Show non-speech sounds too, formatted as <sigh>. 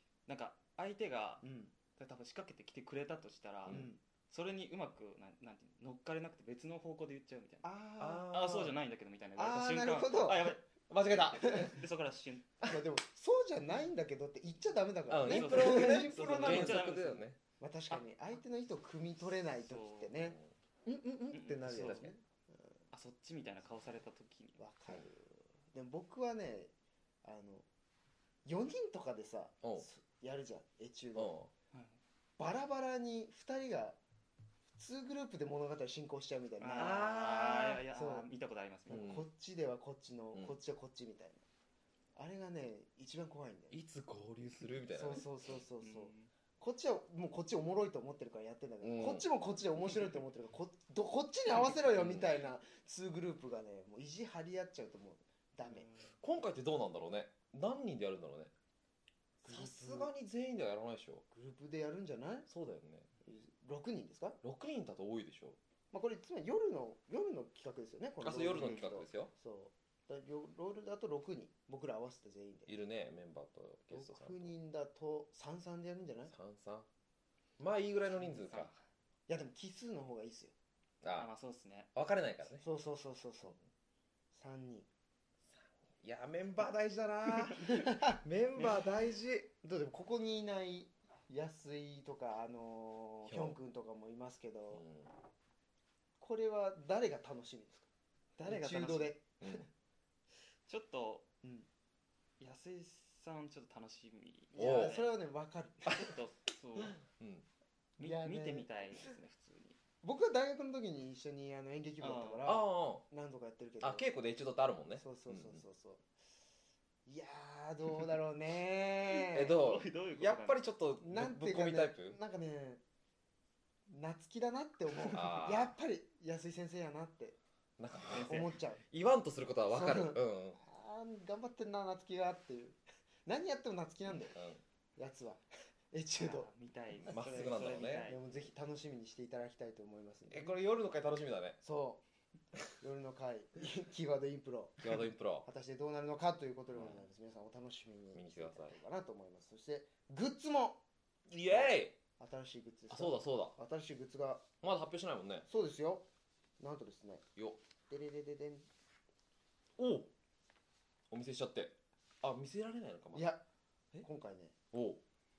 なんか相手が何多分仕掛けてきてくれたとしたら、うん、うん、それにうまくなんなんていうの乗っかれなくて別の方向で言っちゃうみたいなあああそうじゃないないんだけどみたいなあー言なわれるたほ瞬ど間あやば <laughs> い間違えた <laughs> でそこから瞬あまあでもそうじゃないんだけどって言っちゃダメだからうんねそうプそうロそうねそプうロなの原に則だよねまあ確かに相手の意図を汲み取れない時ってねうんうんうんってなるよそねう確かにあそっちみたいな顔された時にわかるでも僕はねあの4人とかでさおうすやるじゃんエチューうドんバラバラに2人が2グループで物語進行しちゃうみたいなあーーいやいやそうあー見たことありますね、うんこっちではこっちのうんこっちはこっちみたいなあれがね一番怖いんだよいつ合流するみたいなそねうそうそうそううんそうこっちはもうこっちおもろいと思ってるからやってんだけど、うんこっちもこっちで面白いと思ってるからこどこっちに合わせろよみたいな2グループがねもう意地張り合っちゃうともうダメ今回ってどうなんだろうね何人でやるんだろうねグルーさプすがに全員ではやらないでしょグループでやるんじゃないそうだよね6人ですか、 6人だと多いでしょまあ、これつまり夜の夜の企画ですよねこあそう夜の企画ですすよそうだよロールだと6人僕ら合わせて全員でいるねメンバーとゲストさん6人だと33でやるんじゃないい三三まあいいぐらいの人数かやでも奇数の方がいいですよあまああそうですね分かれないからねそうそうそうそうそう3人いやメンバー大事だなメンバー大事どうでもここにいない安井とかあのーヒヒョンョン君とかもいますけど、うんこれは誰が楽しみですか誰が中楽道しみでうんちょっとうん安井さんちょっと楽しみいおやうそれはね分かるちょっとそううんみ <laughs> いやね見てみたいですね普通に僕は大学の時に一緒にあの演劇部だったかあらあ何度かやってるけどああ稽古で一度ってあるもんねそうそうそううんそうそう、いやーどうだろうね <laughs> えど <laughs> どういううやっぱりりちょっとぶなんてぶいっうか、込ね、みタイプなんかね夏希だなって思あうーやっぱり安井先生やなってなんか思っちゃう言わんとすることは分かるそううんあー頑張ってんな夏希がっていう <laughs> 何やっても夏希なんだようやつは <laughs> エチュード見たいまっすぐなんだろうねいやもうぜひ楽しみにしていただきたいと思いますんんでえこれ夜の会楽しみだねそう <laughs> 夜の会キーワードインプロガードインプロ果たしてどうなるのかということでございます、皆さんお楽しみに <laughs> 見に来してていくただださいければなと思いますそしてグッズもイエ新しいグッズーイあそうだそうだだ新しいグッズがまだ発表しないもんねそうですよなんとですねよデレレレデンおお見せしちゃってあ見せられないのかまだいやえ今回ねお